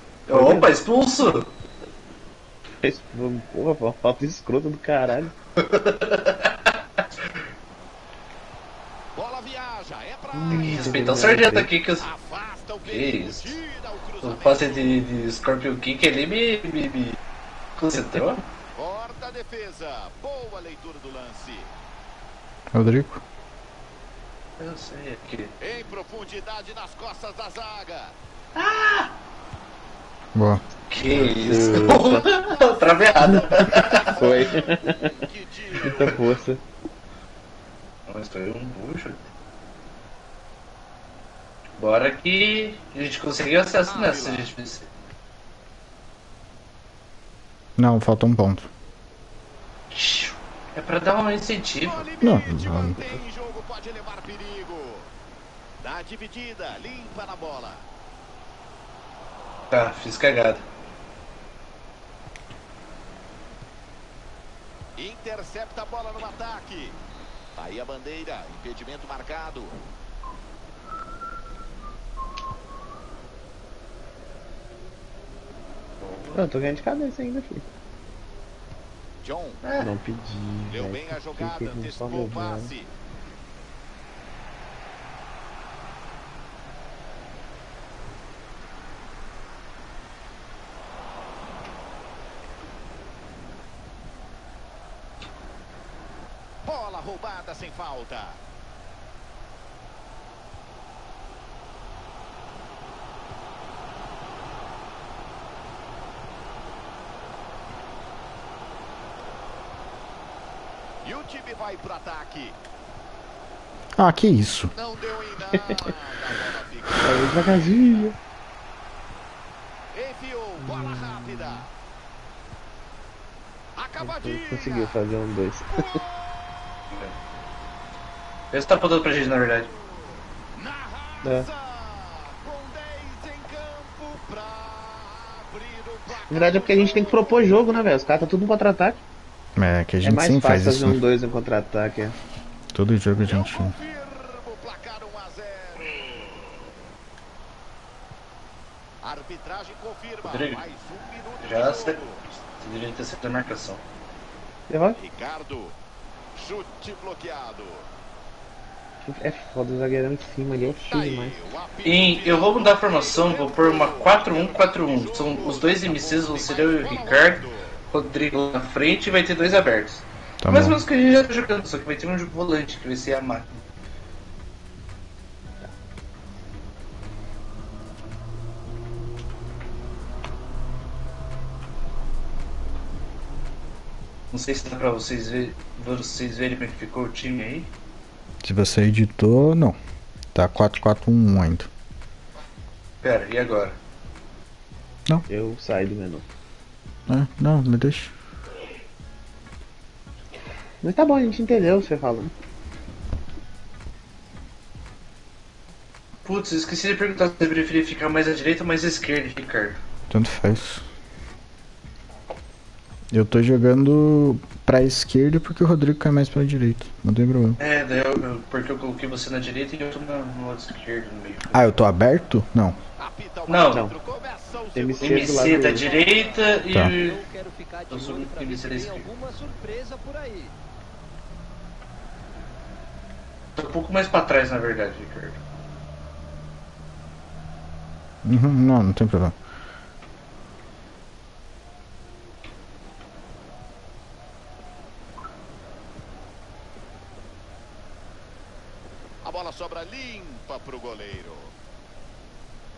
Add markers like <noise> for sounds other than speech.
Opa, expulso! Esse- Porra, pô, falta escrota do caralho. Bola viaja, é pra Hum. Respeitar o sargento aqui que eu Que isso? o passe de, de Scorpion Kick ali me, me, me concentrou. Defesa. Boa leitura do lance. Rodrigo. Eu sei aqui. Em profundidade nas costas da zaga. Boa. Que isso? <laughs> Traveada. Foi. Que tiro. Muita força. Mas foi um bucho. Bora que a gente conseguiu acesso nessa se a gente vencer. Não, falta um ponto. É pra dar um incentivo. Não, não. mantém em jogo, pode levar perigo. Dá dividida, limpa na bola. Tá, fiz cagada. Intercepta a bola no ataque. Aí a bandeira, impedimento marcado. Eu tô ganhando de cabeça ainda, filho. John Não pedi. velho. bem a jogada, antecipou o passe. Bola roubada sem falta. Time vai pro ataque. Ah, que isso. Não deu em nada. <laughs> Saiu devagarzinho. Enfiou, bola rápida. Acabadinha. Conseguiu fazer um dois. <laughs> Esse tá apontando pra gente, na verdade. Na É. raça. Com 10 em campo pra abrir o placar. Na verdade é porque a gente tem que propor jogo, né, velho? Os caras tá tudo no contra-ataque. É que a É gente mais sempre fácil faz fazer isso. um né? dois em contra-ataque. é. Todo jogo a Eu gente. confirmo o placar 1 a 0. Arbitragem confirma. Rodrigo, Mais um minuto Já de. Você deveria ter sido a marcação. Derrota? Ricardo. Chute bloqueado. É foda o zagueirão em cima ali, é Tá cheio demais. Em, eu vou mudar a formação, vou pôr uma 4-1-4-1. São os dois MCs, vão ser eu e o Ricardo. Rodrigo na frente e vai ter dois abertos. Tá Mais ou menos que a gente já tá jogando, só que vai ter um volante que vai ser a máquina. Não sei se dá pra vocês, ver, vocês verem como é que ficou o time aí. Se você editou, não. Tá 4-4-1 ainda. Pera, e agora? Eu saio do menu. É, não, me deixa. Mas tá bom, a gente entendeu você falando. Putz, eu esqueci de perguntar se você preferia ficar mais à direita ou mais à esquerda, Ricardo. Tanto faz. Eu tô jogando pra esquerda porque o Rodrigo cai mais pra direita. Não tem problema. É, daí eu, eu- porque eu coloquei você na direita e eu tô na- no lado esquerdo no meio. Ah, eu tô aberto? Não. Apita o Não. MC segundo do lado MC da do- direita e. Tá. Eu quero ficar de olho pra MC da esquerda. alguma surpresa por aí. Tô um pouco mais pra trás, na verdade, Ricardo. Uhum, não, não tem problema. A bola sobra limpa pro goleiro.